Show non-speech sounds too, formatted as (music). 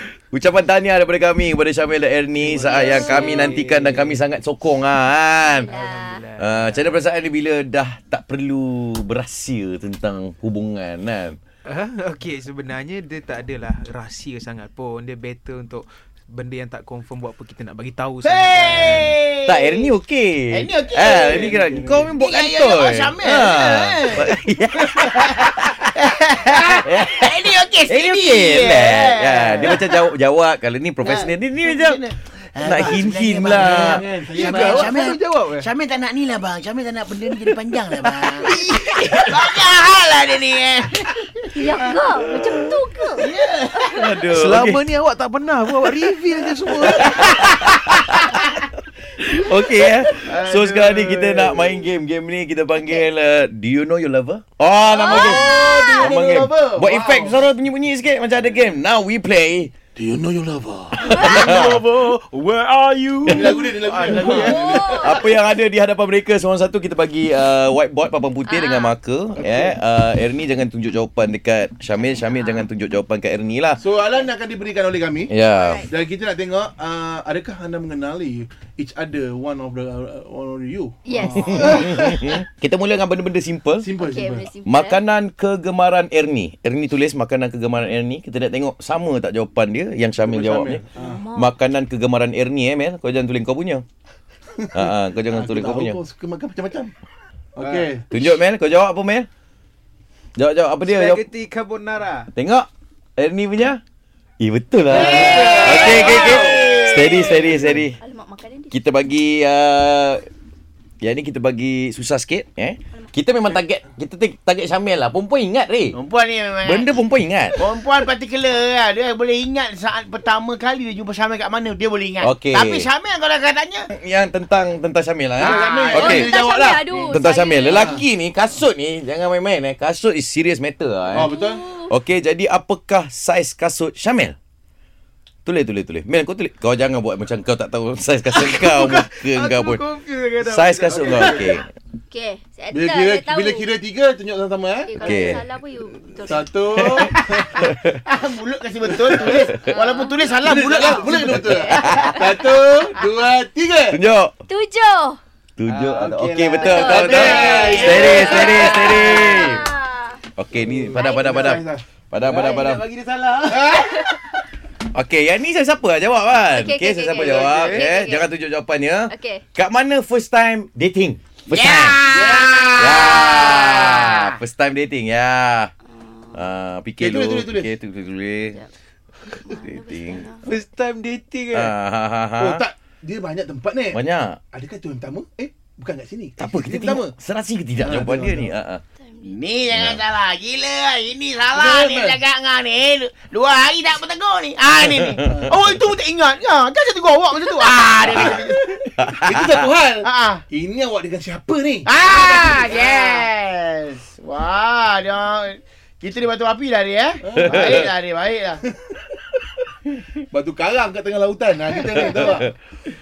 Ucapan tahniah daripada kami kepada Syamil dan Ernie saat yang kami nantikan dan kami sangat sokong ah, kan. Uh, macam mana perasaan ni bila dah tak perlu berahsia tentang hubungan kan? Uh, okay, sebenarnya dia tak adalah rahsia sangat pun. Dia better untuk benda yang tak confirm buat apa kita nak bagi tahu sangat. kan. Hey Tak, Ernie okey. Ernie okey. Ah, Ernie kira kau memang buat Ya, ya, ya, kantoi. Syamil. (laughs) Ini okey Eh, steady okey. Ya, dia macam jawab jawab kalau ni profesional ni ni macam Ah, nak bang, hint-hint sebenarnya, lah. Syamil, jawab. Saya jawab eh. Syamil tak nak ni lah bang Syamil tak nak benda ni jadi panjang lah bang (laughs) Banyak hal lah dia ni eh Ya ke? Macam tu ke? Aduh. Selama ni awak tak pernah pun awak reveal je semua. (laughs) Okey eh. So sekarang ni kita nak main game. Game ni kita panggil uh, Do you know your lover? Oh, nama game. Do you Nama know your game. lover? Buat Wow. efek suara bunyi-bunyi sikit macam ada game. Now we play. (laughs) Do you know your lover? Where are you? Lagu dia, lagu dia. Lagu dia. Apa yang ada di hadapan mereka seorang satu kita bagi uh, whiteboard papan putih dengan marker. Eh, uh, Ernie jangan tunjuk jawapan dekat Syamil. Syamil jangan tunjuk jawapan kat Ernie lah. Soalan akan diberikan oleh kami. Ya. Dan kita nak tengok uh, adakah anda mengenali each other one of the uh, one of you. Yes. (laughs) Kita mula dengan benda-benda simple. Simple Okay, simple. simple. Makanan kegemaran Ernie. Ernie tulis makanan kegemaran Ernie. Kita nak tengok sama tak jawapan dia yang Syamil Jawapan jawab ni. Syamil. Makanan kegemaran Ernie eh Mel. Kau jangan tulis kau punya. Ha (laughs) ah, kau jangan Aku tulis kau punya. Kau suka makan macam-macam. Okey. Tunjuk Mel, kau jawab apa Mel? Jawab jawab apa dia? Jawab. Spaghetti carbonara. Tengok. Ernie punya. Eh betul lah. Okey okey okey. Steady steady steady. Alamak, makanan dia. Kita bagi uh, yang ni kita bagi susah sikit eh. Kita memang target kita target Syamil lah. Perempuan ingat re. Perempuan ni memang Benda perempuan ingat. Perempuan particular lah. Dia boleh ingat saat pertama kali dia jumpa Syamil kat mana. Dia boleh ingat. Okey. Tapi Syamil kalau akan tanya. yang tentang tentang Syamil lah. Eh? Ah, Okey. oh, Okay. dia jawab lah. Aduh, Tentang saya- Syamil. Lelaki ni kasut ni jangan main-main eh. Kasut is serious matter lah. Eh. Oh betul. Okey, jadi apakah saiz kasut Syamil? Tulis tulis tulis. Mel kau tulis. Kau jangan buat macam kau tak tahu (laughs) saiz kasut kau muka kau pun. Saiz kasut kau okey. Okay, saya Bila kira tahu. bila kira tiga tunjuk sama-sama eh. Okay, kalau okay. salah pun you betul. Satu. (laughs) mulut kasi betul. Tulis. Walaupun tulis salah. Mulut lah, mulut kena betul. Satu, dua, tiga. Tunjuk. Tujuh. Tunjuk. Ah, Okey okey lah. betul betul Betul. betul. Steady steady steady. Ah. Okey ni padam padam padam. Padam padam padam. Bagi dia salah. (laughs) Okey, yang ni saya siapa lah jawab kan? Okey, Okey, okey, saya okey, siapa okey. jawab. Okey, eh. okey, okey. Jangan tunjuk jawapannya. Okay. Kat mana first time dating? First Yeah. time. Ya. First time dating ya. Ah, fikir Okay, tulis, dulu. tulis, tulis. Okey, tulis tulis. Dating. First time dating kan? Ah, ha, ha, ha. Oh tak, dia banyak tempat ni. Banyak. Adakah tu yang pertama? Eh, bukan kat sini. Tak apa, kita tengok serasi ke tidak Ah, jawapan dia ni. tengok. Ah, ah. Ni jangan salah. Gila. Ini salah Betul, ni Mal. cakap dengan ni. Dua hari tak bertegur ni. Ah ni ni. (laughs) Oh itu pun tak ingat. Ya, kan saya tegur awak macam tu. Ah dia dia. dia. (laughs) Itu satu hal. Ah, ah. Ini awak dengan siapa ni? Ah, yes. Wah, dia kita di batu api dah dia eh. Baiklah dia, baiklah. (laughs) Batu karang kat tengah lautan. Ha, kita ni tahu tak?